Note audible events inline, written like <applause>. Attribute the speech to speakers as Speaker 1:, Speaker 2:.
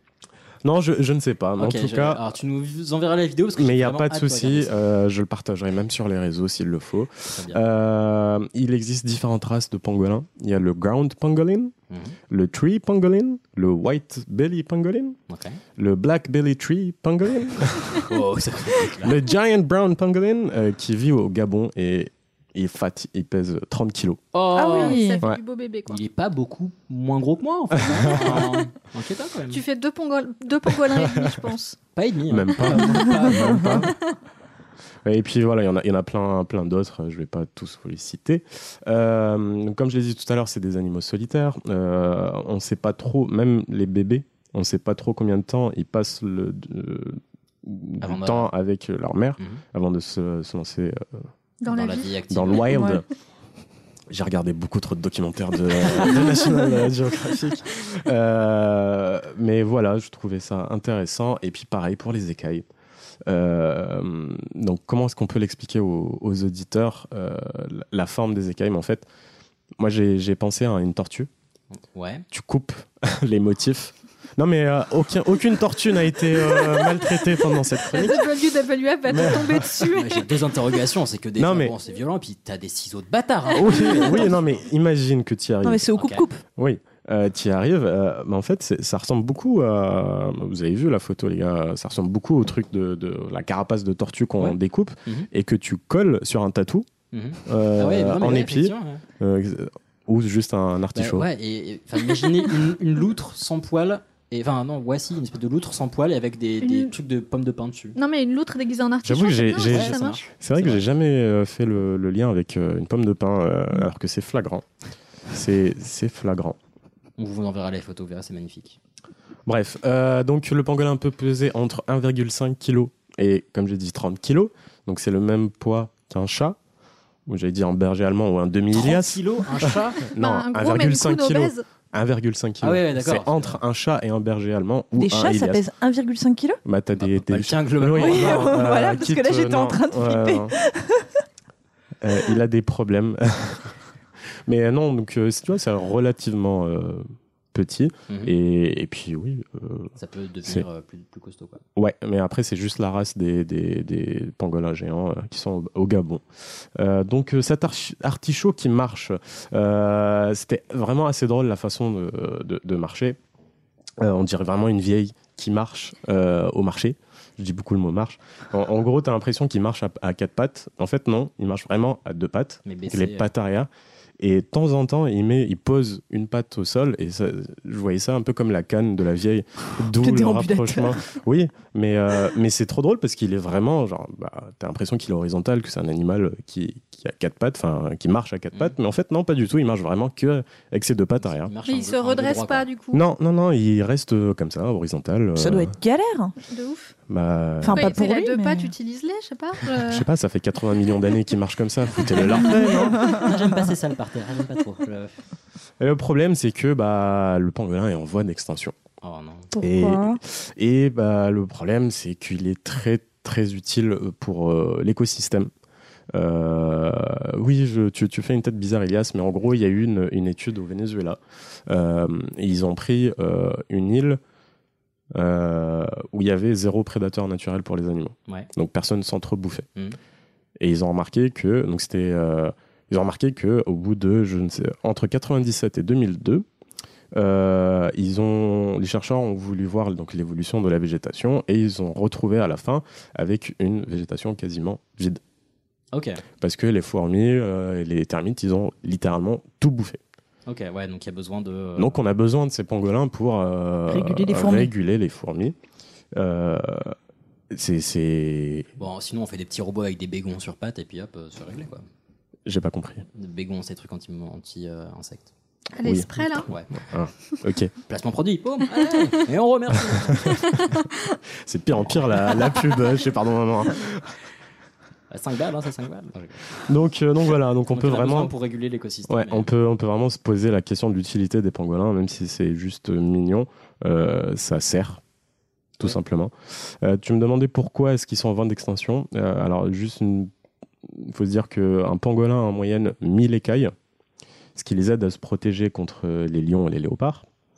Speaker 1: Non, je, je ne sais pas. Mais en tout
Speaker 2: je-
Speaker 1: cas,
Speaker 2: alors tu nous enverras la vidéo parce que
Speaker 1: mais il n'y a pas de souci. euh, je le partagerai même sur les réseaux s'il le faut. Euh, il existe différentes races de pangolins. Il y a le ground pangolin,
Speaker 2: Mhm.
Speaker 1: le tree pangolin, le white belly pangolin, le black belly tree pangolin, <laughs>
Speaker 2: Oh, ça fait <laughs>
Speaker 1: le giant brown pangolin euh, qui vit au Gabon et il est fat, il pèse 30 kilos.
Speaker 2: Oh,
Speaker 3: Ah oui.
Speaker 4: Ça fait
Speaker 1: Ouais.
Speaker 4: du beau bébé quoi.
Speaker 2: Il est pas beaucoup moins gros que moi en fait. hein. <laughs> En- Inquiétant quand même.
Speaker 4: Tu fais deux, pangol... deux pangolins et demi, je pense.
Speaker 2: Pas et demi. hein.
Speaker 1: Même pas. <laughs>
Speaker 2: Pas-
Speaker 1: Même pas. <laughs> Et puis voilà, il y en a, il y en a plein, plein d'autres. Je vais pas tous vous les citer. Euh, donc, comme je l'ai dit tout à l'heure, c'est des animaux solitaires. Euh, on ne sait pas trop, même les bébés, on ne sait pas trop combien de temps ils passent le de- du temps avec leur mère
Speaker 2: Mhm.
Speaker 1: avant de se, se lancer euh,
Speaker 4: Dans, la, vie.
Speaker 2: vie active.
Speaker 1: dans le wild.
Speaker 3: Ouais.
Speaker 1: J'ai regardé beaucoup trop de documentaires de, <laughs> de National Geographic. Euh, mais voilà, je trouvais ça intéressant. Et puis pareil pour les écailles. Euh, donc comment est-ce qu'on peut l'expliquer aux, aux auditeurs euh, la, forme des écailles? Mais en fait, moi j'ai j'ai pensé à une tortue.
Speaker 2: Ouais.
Speaker 1: Tu coupes <laughs> les motifs. Non mais euh, aucun, aucune tortue n'a été euh, maltraitée pendant cette
Speaker 4: La
Speaker 1: chronique.
Speaker 4: WWF va te tomber dessus.
Speaker 2: J'ai deux interrogations. C'est que des
Speaker 1: Non,
Speaker 2: fois,
Speaker 1: mais-
Speaker 2: bon, c'est violent, et puis t'as des ciseaux de bâtard. hein.
Speaker 1: Oui, oui, non mais imagine que tu y arrives.
Speaker 3: Non, mais c'est au coupe-coupe.
Speaker 1: Oui, euh, tu y arrives. euh, mais en fait, c'est- ça ressemble beaucoup à. Vous avez vu la photo, les gars Ça ressemble beaucoup au truc de, de la carapace de tortue qu'on
Speaker 2: Ouais.
Speaker 1: découpe
Speaker 2: Mhm.
Speaker 1: et que tu colles sur un tatou
Speaker 2: Mhm.
Speaker 1: euh,
Speaker 2: Ah ouais, non, mais
Speaker 1: en
Speaker 2: ouais,
Speaker 1: épi
Speaker 2: effectivement, ouais.
Speaker 1: euh, ou juste un
Speaker 2: Bah,
Speaker 1: artichaut.
Speaker 2: ouais, et, et- enfin, imaginez une, une loutre sans poil. Et enfin, non, voici une espèce de loutre sans poil et avec des, trucs de pommes de pain dessus.
Speaker 4: Non, mais une loutre déguisée en artichaut.
Speaker 1: J'avoue que
Speaker 4: c'est
Speaker 1: j'ai-
Speaker 4: bien,
Speaker 1: j'ai-
Speaker 4: ça,
Speaker 2: Ouais,
Speaker 4: ça
Speaker 2: ça
Speaker 4: marche.
Speaker 1: C'est vrai que j'ai jamais euh, fait le, le lien avec euh, une pomme de pain euh, alors que c'est flagrant. C'est c'est flagrant.
Speaker 2: On vous enverra les photos, vous verrez, c'est magnifique.
Speaker 1: Bref, euh, donc le pangolin peut peser entre 1,5 kg et, comme j'ai dit, 30 kg. Donc c'est le même poids qu'un chat, ou j'allais dire un berger allemand ou un
Speaker 2: 30
Speaker 1: demi-Ilias.
Speaker 2: kilos, un chat <laughs>
Speaker 1: Non,
Speaker 4: Bah, un gros, mais du coup,
Speaker 1: 1,5 kg.
Speaker 4: Obèse.
Speaker 1: 1,5 kg.
Speaker 2: Ah ouais, ouais, d'accord.
Speaker 1: C'est entre un chat et un berger allemand ou
Speaker 3: Des
Speaker 1: un
Speaker 3: chats, ça pèse 1,5 kg
Speaker 1: Bah, t'as des,
Speaker 2: Bah,
Speaker 1: des-
Speaker 2: le tien, globalement.
Speaker 1: Oui,
Speaker 3: Oui,
Speaker 1: non, euh,
Speaker 3: voilà, parce que là, j'étais en train de flipper. <laughs>
Speaker 1: Euh, il a des problèmes. <laughs> Mais euh, non, donc euh, tu vois, c'est relativement euh, petit.
Speaker 2: Mhm.
Speaker 1: Et, et puis oui, euh,
Speaker 2: Ça peut devenir euh, plus, plus costaud. Quoi.
Speaker 1: ouais, mais après c'est juste la race des, des, des pangolins géants euh, qui sont au, au Gabon. Donc cet artichaut qui marche, c'était vraiment assez drôle la façon de, de- de marcher. On dirait vraiment une vieille qui marche au marché. Je dis beaucoup le mot marche. En, en gros, tu as l'impression qu'il marche à, à quatre pattes. En fait, non, il marche vraiment à deux pattes.
Speaker 2: Mais baissé,
Speaker 1: les pattes arrière. Et de temps en temps, il, met, il pose une patte au sol. Et ça, je voyais ça un peu comme la canne de la vieille. <laughs> D'où
Speaker 3: Le
Speaker 1: rapprochement. Oui, mais, euh, mais c'est trop drôle parce qu'il est vraiment. genre, bah, T'as l'impression qu'il est horizontal, que c'est un animal qui, qui a quatre pattes, enfin, qui marche à quatre
Speaker 2: Mhm.
Speaker 1: pattes. Mais en fait, non, pas du tout. Il marche vraiment que avec ses deux pattes arrière.
Speaker 4: il
Speaker 2: peu-
Speaker 4: se redresse
Speaker 2: droit,
Speaker 4: pas
Speaker 2: quoi.
Speaker 4: du coup.
Speaker 1: Non, non, non, il reste euh, comme ça, horizontal.
Speaker 3: Ça
Speaker 1: euh,
Speaker 3: doit être galère.
Speaker 4: De ouf.
Speaker 1: Bah,
Speaker 3: Enfin, pas pour lui,
Speaker 4: deux
Speaker 3: mais-
Speaker 4: pattes, utilise-les, je sais pas. euh,
Speaker 1: je sais pas, ça fait 80 millions d'années qu'il marche comme ça. Foutez-le leur <laughs>
Speaker 2: J'aime pas ces salles par terre, j'aime pas trop. Je-
Speaker 1: Et le problème, c'est que bah, le pangolin est en voie d'extinction.
Speaker 2: Oh non.
Speaker 3: Pourquoi
Speaker 1: Et bah, le problème, c'est qu'il est très très utile pour euh, l'écosystème. Euh, oui, je- tu, tu fais une tête bizarre, Elias, mais en gros, il y a eu une, une étude au Venezuela. Euh, et ils ont pris euh, une île euh, où il y avait zéro prédateur naturel pour les animaux.
Speaker 2: Ouais.
Speaker 1: Donc personne s'entrebouffait.
Speaker 2: Mhm.
Speaker 1: Et ils ont remarqué que, donc c'était, euh, ils ont remarqué que au bout de, je ne sais, entre 97 et 2002, euh, ils ont, les chercheurs ont voulu voir donc l'évolution de la végétation et ils ont retrouvé à la fin avec une végétation quasiment vide.
Speaker 2: Ok,
Speaker 1: Parce que les fourmis et les termites, ils ont littéralement tout bouffé.
Speaker 2: Ok, ouais, donc il y a besoin de. euh,
Speaker 1: Donc on a besoin de ces pangolins pour euh,
Speaker 3: Réguler les fourmis.
Speaker 1: réguler les fourmis. Euh, c'est.
Speaker 2: Bon, sinon on fait des petits robots avec des bégons sur pattes et puis hop, c'est réglé quoi.
Speaker 1: J'ai pas compris.
Speaker 2: Des bégons, c'est des trucs anti- anti-insectes.
Speaker 4: À l'esprit, là.
Speaker 2: ouais.
Speaker 1: Ok. <laughs>
Speaker 2: Placement produit, boum, allez, et on remercie. <laughs>
Speaker 1: C'est pire en pire la, la pub. Je sais, pardon, maman.
Speaker 2: 5 balles, hein, c'est 5 balles.
Speaker 1: Donc, euh, donc voilà, donc on
Speaker 2: Donc,
Speaker 1: peut vraiment,
Speaker 2: pour réguler l'écosystème.
Speaker 1: ouais,
Speaker 2: mais-
Speaker 1: on peut, on peut vraiment se poser la question de l'utilité des pangolins, même si c'est juste mignon, euh, ça sert, tout
Speaker 2: Ouais.
Speaker 1: simplement. Euh, tu me demandais pourquoi est-ce qu'ils sont en voie d'extinction. Euh, alors juste, il faut se dire qu'un pangolin a en moyenne 1000 écailles, ce qui les aide à se protéger contre les lions et les léopards.